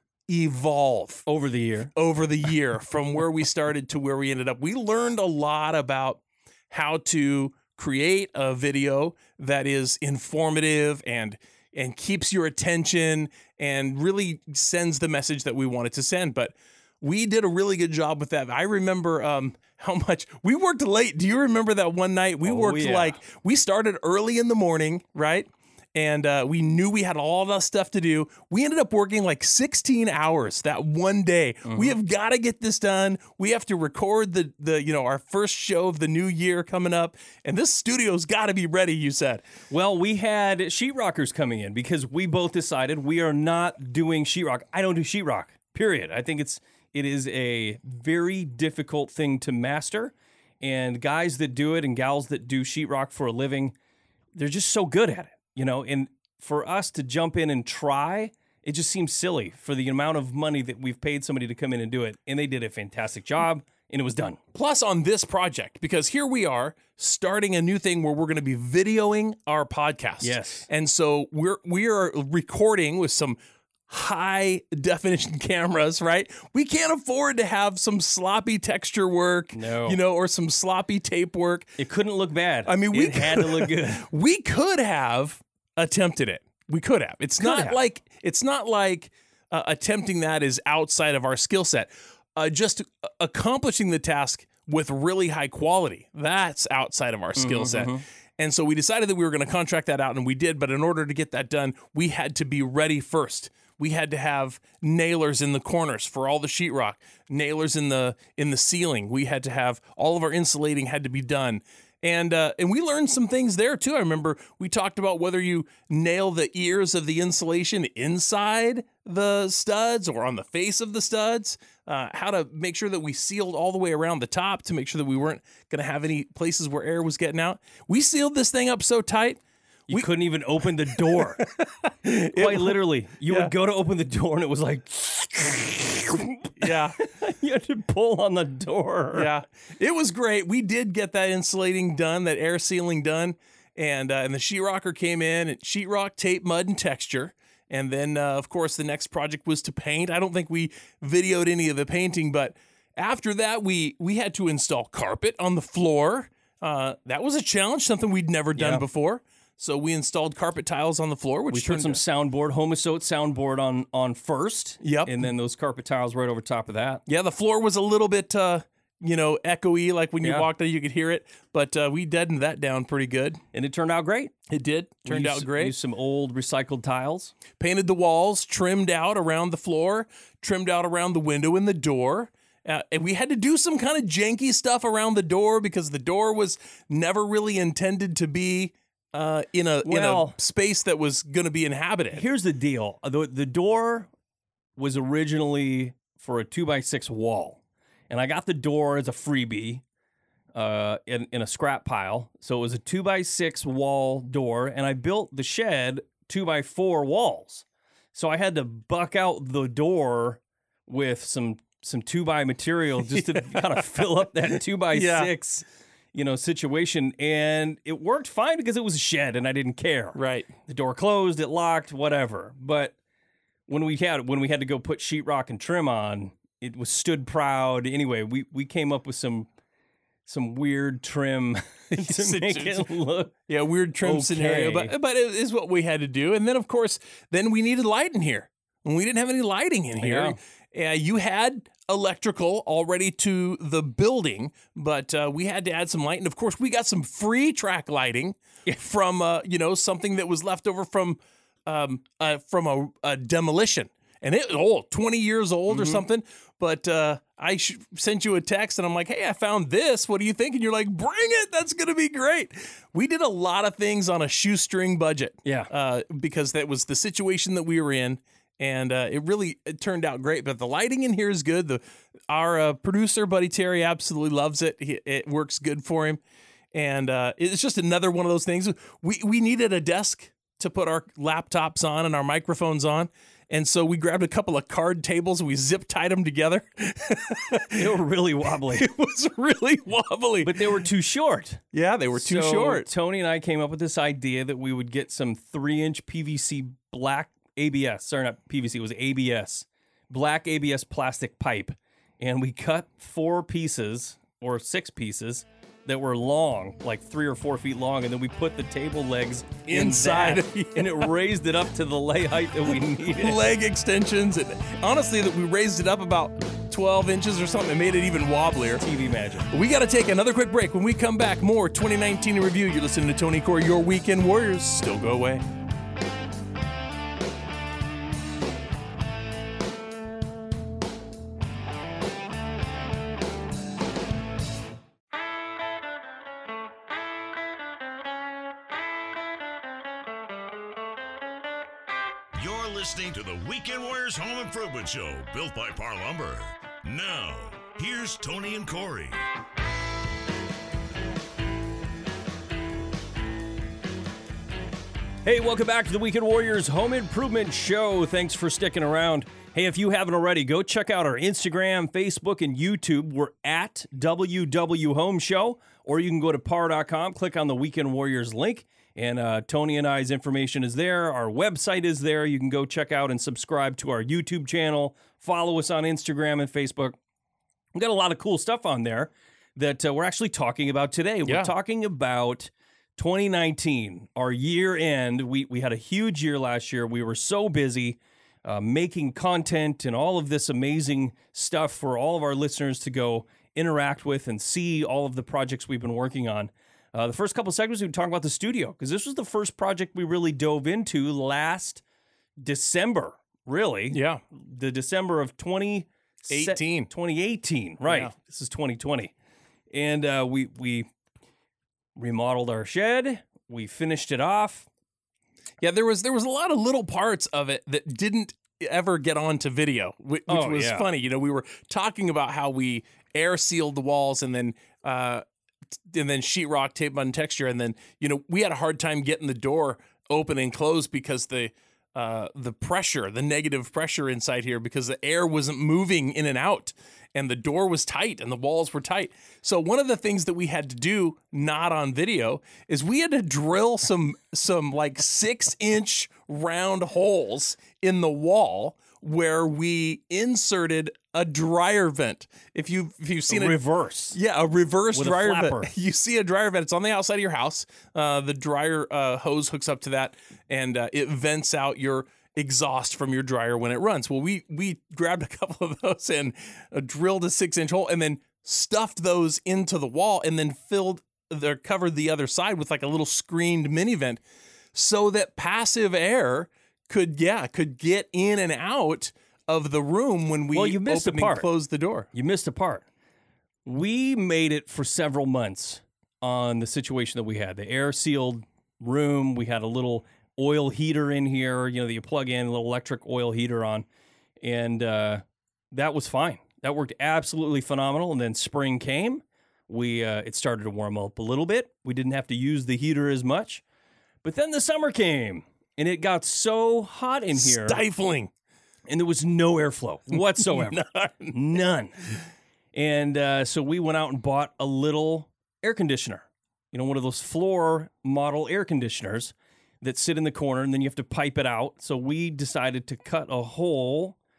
evolve over the year. over the year from where we started to where we ended up. We learned a lot about how to create a video that is informative and and keeps your attention and really sends the message that we wanted to send. But we did a really good job with that. I remember um, how much we worked late. Do you remember that one night we Oh, worked yeah. like we started early in the morning, right? And uh, we knew we had all the stuff to do. We ended up working like 16 hours that one day. Mm-hmm. We have got to get this done. We have to record the the you know our first show of the new year coming up, and this studio's got to be ready. You said, Well, we had sheetrockers coming in because we both decided we are not doing sheetrock. I don't do sheetrock. Period. I think it's it is a very difficult thing to master, and guys that do it and gals that do sheetrock for a living, they're just so good at it, you know. And for us to jump in and try, it just seems silly for the amount of money that we've paid somebody to come in and do it, and they did a fantastic job, and it was done. plus on this project because here we are starting a new thing where we're going to be videoing our podcast. Yes. and so we're we are recording with some high definition cameras, right? We can't afford to have some sloppy texture work, No. you know, or some sloppy tape work. It couldn't look bad. I mean, we it had to look good. we could have attempted it. We could have. It's not have. like it's not like uh, attempting that is outside of our skill set. Uh, just uh, accomplishing the task with really high quality. That's outside of our skill set. And so we decided that we were going to contract that out, and we did. But in order to get that done, we had to be ready first. We had to have nailers in the corners for all the sheetrock, nailers in the in the ceiling. We had to have all of our insulating had to be done. And uh, and we learned some things there too. I remember we talked about whether you nail the ears of the insulation inside the studs or on the face of the studs. Uh, how to make sure that we sealed all the way around the top to make sure that we weren't going to have any places where air was getting out. We sealed this thing up so tight. You couldn't even open the door. Quite literally. You Yeah. would go to open the door and it was like Yeah, you had to pull on the door. yeah, it was great. We did get that insulating done, that air sealing done, and uh, and the sheetrocker came in and sheetrock, tape, mud, and texture. And then, uh, of course, the next project was to paint. I don't think we videoed any of the painting, but after that, we we had to install carpet on the floor. Uh, that was a challenge, something we'd never done Yeah. before. So we installed carpet tiles on the floor, which We put turned some soundboard, Homosote soundboard on on first. Yep. And then those carpet tiles right over top of that. Yeah, the floor was a little bit, uh, you know, echoey. Like when you Yeah. walked in, you could hear it. But uh, we deadened that down pretty good. And it turned out great. It did. Turned We out used- great. Used some old recycled tiles. Painted the walls, trimmed out around the floor, trimmed out around the window and the door. Uh, and we had to do some kind of janky stuff around the door because the door was never really intended to be uh, in a in a space that was going to be inhabited. Here's the deal. The the door was originally for a two by six wall. And I got the door as a freebie uh, in, in a scrap pile. So it was a two by six wall door, and I built the shed two by four walls. So I had to buck out the door with some some two by material just to kind of fill up that two by Yeah. six, you know, situation. And it worked fine because it was a shed and I didn't care Right. the door closed, it locked, whatever. But when we had when we had to go put sheetrock and trim on, it was stood proud. Anyway, we we came up with some some weird trim to make it look. Yeah, weird trim scenario, but but it is what we had to do. And then of course, then we needed light in here. And we didn't have any lighting in here. Uh, you had electrical already to the building, but uh, we had to add some light. And of course, we got some free track lighting from uh, you know something that was left over from um, uh, from a, a demolition. And it old, 20 years old or something. But uh, I sh- sent you a text and I'm like, hey, I found this. What do you think? And you're like, bring it. That's going to be great. We did a lot of things on a shoestring budget Yeah. uh, because that was the situation that we were in, and uh, it really it turned out great. But the lighting in here is good. The our uh, producer buddy Terry absolutely loves it. He, it works good for him, and uh, it's just another one of those things. We we needed a desk to put our laptops on and our microphones on. And so we grabbed a couple of card tables we zip tied them together. They were really wobbly, it was really wobbly. but they were too short. yeah, they were too So short. Tony and I came up with this idea that we would get some three inch PVC black ABS, sorry, not PVC, it was ABS, black ABS plastic pipe. And we cut four pieces or six pieces that were long, like three or four feet long. And then we put the table legs in Inside. and it raised it up to the lay height that we needed. leg extensions and honestly that we raised it up about 12 inches or something and made it even wobblier TV magic. we got to take another quick break when we come back more 2019 in review you're listening to tony Corey your weekend warriors still go away Home Improvement Show, built by Parr Lumber. Now, here's Tony and Corey. Hey, welcome back to the Weekend Warriors Home Improvement Show. Thanks for sticking around. Hey, if you haven't already, go check out our Instagram, Facebook, and YouTube. We're at WW Home Show, or you can go to parr.com, click on the Weekend Warriors link, and uh, Tony and I's information is there. Our website is there. You can go check out and subscribe to our YouTube channel, follow us on Instagram and Facebook. We've got a lot of cool stuff on there that uh, we're actually talking about today. We're talking about 2019, our year end. We we had a huge year last year. We were so busy uh, making content and all of this amazing stuff for all of our listeners to go interact with and see all of the projects we've been working on. Uh, the first couple segments we talk about the studio because this was the first project we really dove into last December. Really, Yeah. the December of 20, 18. 2018. Right. Yeah. This is 2020. And uh, we we remodeled our shed. We finished it off. Yeah, there was there was a lot of little parts of it that didn't ever get onto video, which, Oh, was yeah. funny. You know, we were talking about how we air sealed the walls and then uh, and then sheetrock tape on texture, and then you know we had a hard time getting the door open and closed because the uh, the pressure, the negative pressure inside here, because the air wasn't moving in and out, and the door was tight and the walls were tight. So one of the things that we had to do, not on video, is we had to drill some some like six inch round holes in the wall where we inserted a dryer vent. If you if you've seen a reverse. yeah, a reverse With a dryer vent. You see a dryer vent. It's on the outside of your house. Uh, the dryer uh, hose hooks up to that, and uh, it vents out your exhaust from your dryer when it runs. Well, we we grabbed a couple of those and uh, drilled a six inch hole, and then stuffed those into the wall, and then filled the covered the other side with like a little screened mini vent, so that passive air could yeah could get in and out of the room when we Well, you missed a opened part. and closed the door. You missed a part. We made it for several months on the situation that we had. The air sealed room. We had a little oil heater in here, you know, that you plug in, a little electric oil heater on. And uh, that was fine. That worked absolutely phenomenal. And then spring came. We uh, it started to warm up a little bit. We didn't have to use the heater as much. But then the summer came and it got so hot in here Stifling. and there was no airflow whatsoever. None. And uh, so we went out and bought a little air conditioner, you know, one of those floor model air conditioners that sit in the corner and then you have to pipe it out. So we decided to cut a hole